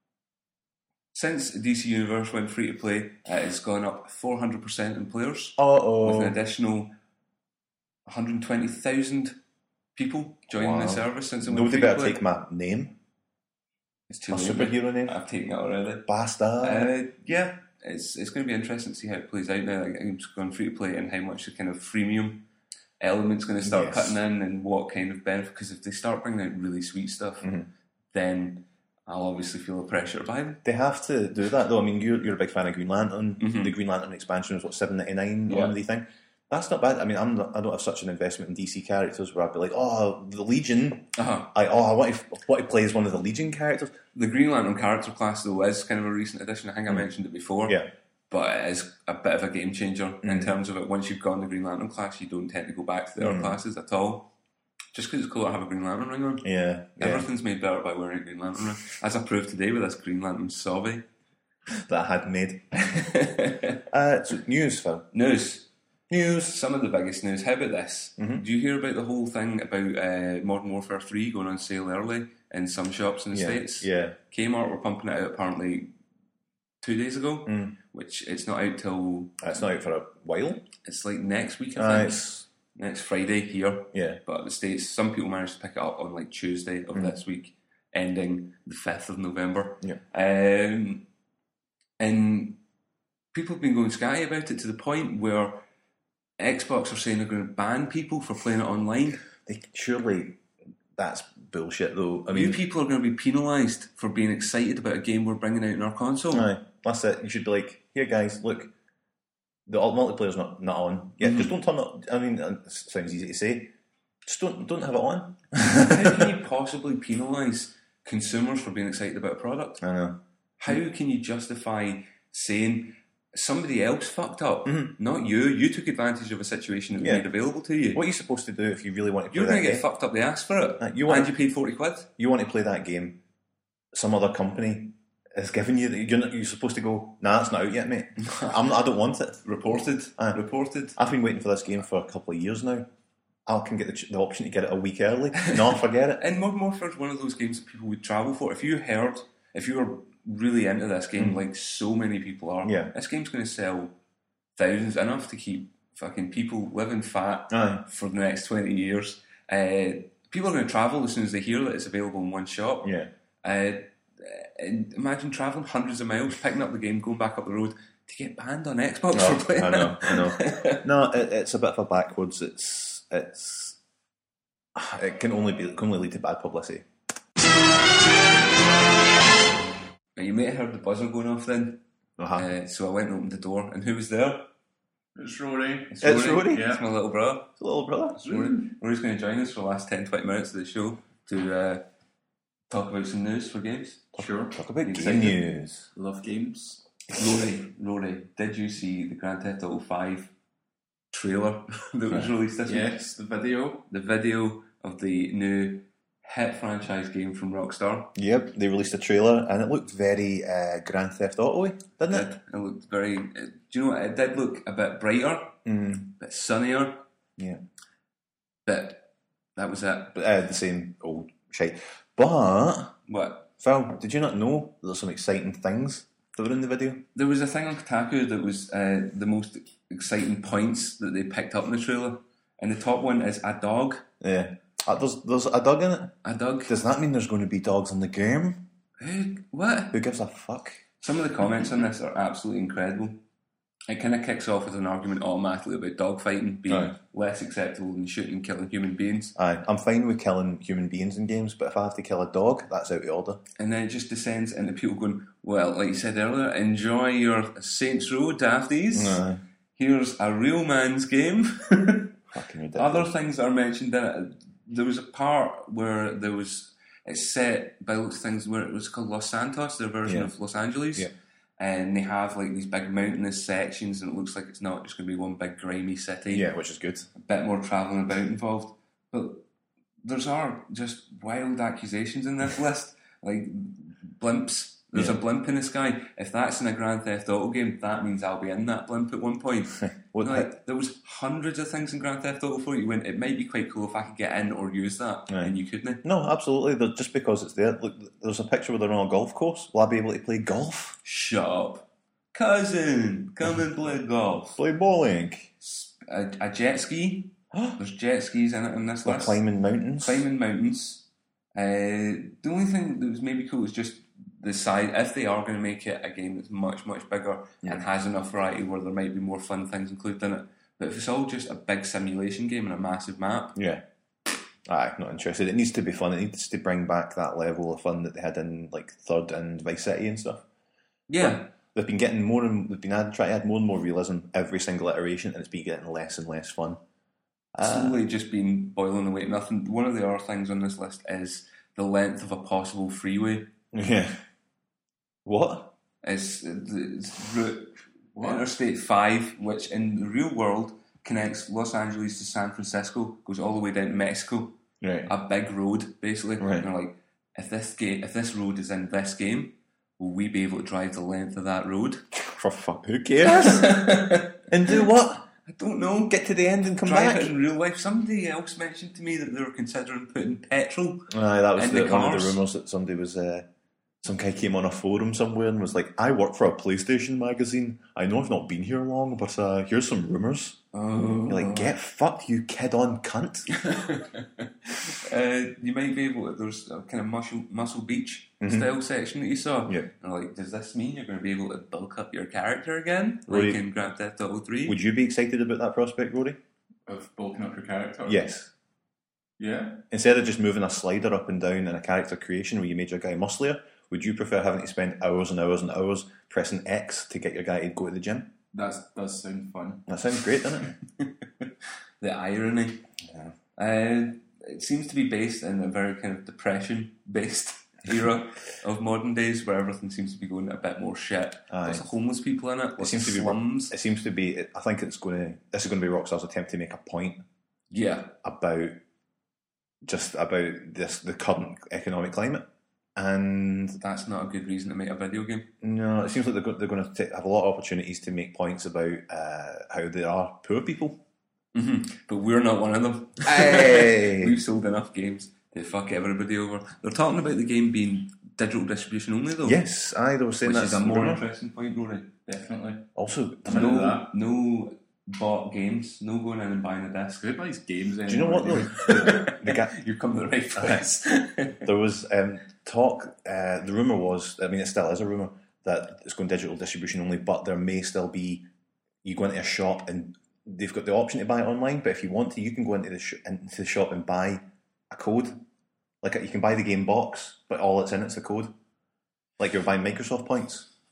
Since DC Universe went free to play, uh, it's gone up 400% in players Uh with an oh, additional 120,000 people joining Wow. the service since it went nobody free to better play. take my name, It's too my late. superhero Oh, name, I've taken it already. bastard. Uh, yeah, it's it's going to be interesting to see how it plays out now. Like, it's going free to play and how much the kind of freemium element's going to start Yes. cutting in and what kind of benefit. Because if they start bringing out really sweet stuff, Mm-hmm. then I'll obviously feel the pressure to buy them. They have to do that though. I mean, you're, you're a big fan of Green Lantern. The Green Lantern expansion was what seven ninety nine or Yeah. anything. That's not bad. I mean, I'm not, I don't have such an investment in DC characters where I'd be like, oh, the Legion. Uh-huh. I oh, I want to, what he plays one of the Legion characters. The Green Lantern character class, though, is kind of a recent addition. I think I mentioned it before. Mm-hmm. Yeah. Mm-hmm. But it is a bit of a game changer in terms of it. Once you've gone the Green Lantern class, you don't tend to go back to the Mm-hmm. other classes at all. Just because it's cool to have a Green Lantern ring on. Yeah, yeah. Mm. Everything's made better by wearing a Green Lantern ring. As I proved today with this Green Lantern sobby. that I had made. uh, so news, Phil. News. News. Some of the biggest news. How about this? Mm-hmm. Do you hear about the whole thing about uh, Modern Warfare 3 going on sale early in some shops in the Yeah. States? Yeah. Kmart were pumping it out apparently two days ago, Mm. which it's not out till That's not out for a while. it's like next week, I Uh, think. it's, next Friday here. yeah. But the States, some people managed to pick it up on like Tuesday of this week, ending the 5th of November. Mm. Yeah. Um, and people have been going sky about it to the point where Xbox are saying they're going to ban people for playing it online. They, surely that's bullshit, though. I mean, you people are going to be penalised for being excited about a game we're bringing out in our console. Aye, that's it. You should be like, here, guys, look, the alt- multiplayer's not, not on. Yeah, Mm-hmm. just don't turn it. I mean, uh, it sounds easy to say. Just don't don't have it on. How can you possibly penalise consumers for being excited about a product? I know. Mm. How can you justify saying somebody else fucked up, not you? You took advantage of a situation that was Mm. Yeah. made available to you. What are you supposed to do if you really want to play You're that going to get game? fucked up the ass for it, Uh, you want- and you paid forty quid. you want to play that game? Some other company has given you. You're not, you're supposed to go. Nah, it's not out yet, mate. I'm not, I don't want it. Reported, Aye. reported. I've been waiting for this game for a couple of years now. I can get the, ch- the option to get it a week early. no, forget it. And Modern Warfare is one of those games that people would travel for. If you heard, if you were really into this game, like so many people are, Mm. Yeah. this game's going to sell thousands enough to keep fucking people living fat Aye. for the next twenty years. Uh, people are going to travel as soon as they hear that it's available in one shop. Yeah. Uh, and imagine traveling hundreds of miles, picking up the game, going back up the road to get banned on Xbox No, for playing Oh, I know, it. I know. no, it, it's a bit of a backwards. It's it's it can only be it can only lead to bad publicity. Now, you may have heard the buzzer going off then. Uh-huh. Uh, so I went and opened the door, and who was there? It's Rory. Mm. It's Rory. It's my little brother. It's a little brother. It's Rory. Rory's going to join us for the last 10, 20 minutes of the show to uh, talk about some news for games. Sure. Talk about game Excited. news. Love games. Rory, Rory, did you see the Grand Theft Auto 5 trailer that was released this week? Yes, the video. the video of the new hit franchise game from Rockstar. Yep, they released a trailer and it looked very uh, Grand Theft Auto, didn't it? It looked very. It, do you know what? It did look a bit brighter, Mm. a bit sunnier, Yeah, but that was it. but uh, the same old shit. But What? Phil, did you not know that there's some exciting things that were in the video? There was a thing on Kotaku that was uh, the most exciting points that they picked up in the trailer, and the top one is a dog. Yeah, uh, there's there's a dog in it. A dog. Does that mean there's going to be dogs in the game? Who? What? Who gives a fuck? Some of the comments on this are absolutely incredible. It kind of kicks off with an argument automatically about dogfighting being Aye. less acceptable than shooting and killing human beings. Aye, I'm fine with killing human beings in games, but if I have to kill a dog, that's out of order. and then it just descends into people going, well, like you said earlier, enjoy your Saints Row dafties. Aye. Here's a real man's game. Fucking ridiculous. Other things are mentioned in it. There was a part where there was it's set by looks of things where it was called Los Santos, their version Yeah. of Los Angeles. Yeah. And they have like these big mountainous sections, and it looks like it's not just going to be one big grimy city yeah, which is good. bit more travelling about involved. But there's are just wild accusations in this list, like blimps. There's a blimp in the sky. If that's in a Grand Theft Auto game, that means I'll be in that blimp at one point. What- like, there was hundreds of things in Grand Theft Auto 4 you went, it might be quite cool if I could get in or use that, Aye. and you couldn't. No, absolutely. There- Just because it's there, look, there's a picture where they're on a golf course. Will I be able to play golf? Shut up. Cousin, come and play golf. Play bowling? A, a jet ski. There's jet skis in it in this Or list. climbing mountains? climbing mountains. Uh, the only thing that was maybe cool is just the side. If they are going to make it a game that's much much bigger and has enough variety where there might be more fun things included in it, but if it's all just a big simulation game and a massive map, Yeah. Aye, not interested. It needs to be fun. It needs to bring back that level of fun that they had in like third and Vice City and stuff. yeah, They've been getting more and they've been add, trying to add more and more realism every single iteration, and it's been getting less and less fun. Uh, slowly just been boiling away at nothing. One of the other things on this list is the length of a possible freeway. yeah. What? It's, it's route What? Interstate 5, which in the real world connects Los Angeles to San Francisco, goes all the way down to Mexico. Right. A big road, basically. Right. And they're like, if this, ga- if this road is in this game, will we be able to drive the length of that road? For fuck, who cares? and do what? I don't know. Get to the end and come drive back. it in real life. Somebody else mentioned to me that they were considering putting petrol Aye, that was And the, the one of the cars. rumours that somebody was. Uh, some guy came on a forum somewhere and was like, "I work for a PlayStation magazine. I know I've not been here long, but uh, here's some rumours." Oh. You're like, "Get fucked, you kid on cunt." uh, you might be able. There's a kind of muscle muscle beach style section that you saw. Mm-hmm. Yeah. And I'm like, does this mean you're going to be able to bulk up your character again, like Would you- in Grand Theft Auto Three? Would you be excited about that prospect, Rory? Of bulking up your character. Yes. Yeah. Instead of just moving a slider up and down in a character creation where you made your guy musclier, would you prefer having to spend hours and hours and hours pressing X to get your guy to go to the gym? That does sound fun. That sounds great, doesn't it? the irony. Uh, it seems to be based in a very kind of depression based era of modern days where everything seems to be going a bit more shit. Aye. Lots of homeless people in it. Lots seems of to be- slums. It seems to be. I think it's going to. This is going to be Rockstar's attempt to make a point yeah. about just about this the current economic climate, and That's not a good reason to make a video game. no, it seems like they're, go- they're going to have a lot of opportunities to make points about uh, how there are poor people. hmm But we're not one of them. Hey! We've sold enough games to fuck everybody over. They're talking about the game being digital distribution only, though. Yes, I they were saying Which that's is a more rumour. interesting point, Rory. Definitely. Also, I I'm into mean, No, that. no bought games, no going in and buying a disc. Who buys games anymore? do you know what though? Uh-huh. the guy, You've come to the right place. there was um, talk. Uh, the rumor was, I mean, it still is a rumor that it's going digital distribution only, but there may still be. You go into a shop and they've got the option to buy it online, but if you want to, you can go into the sh- into the shop and buy a code. Like you can buy the game box, but all that's in it's the code. Like you're buying Microsoft points.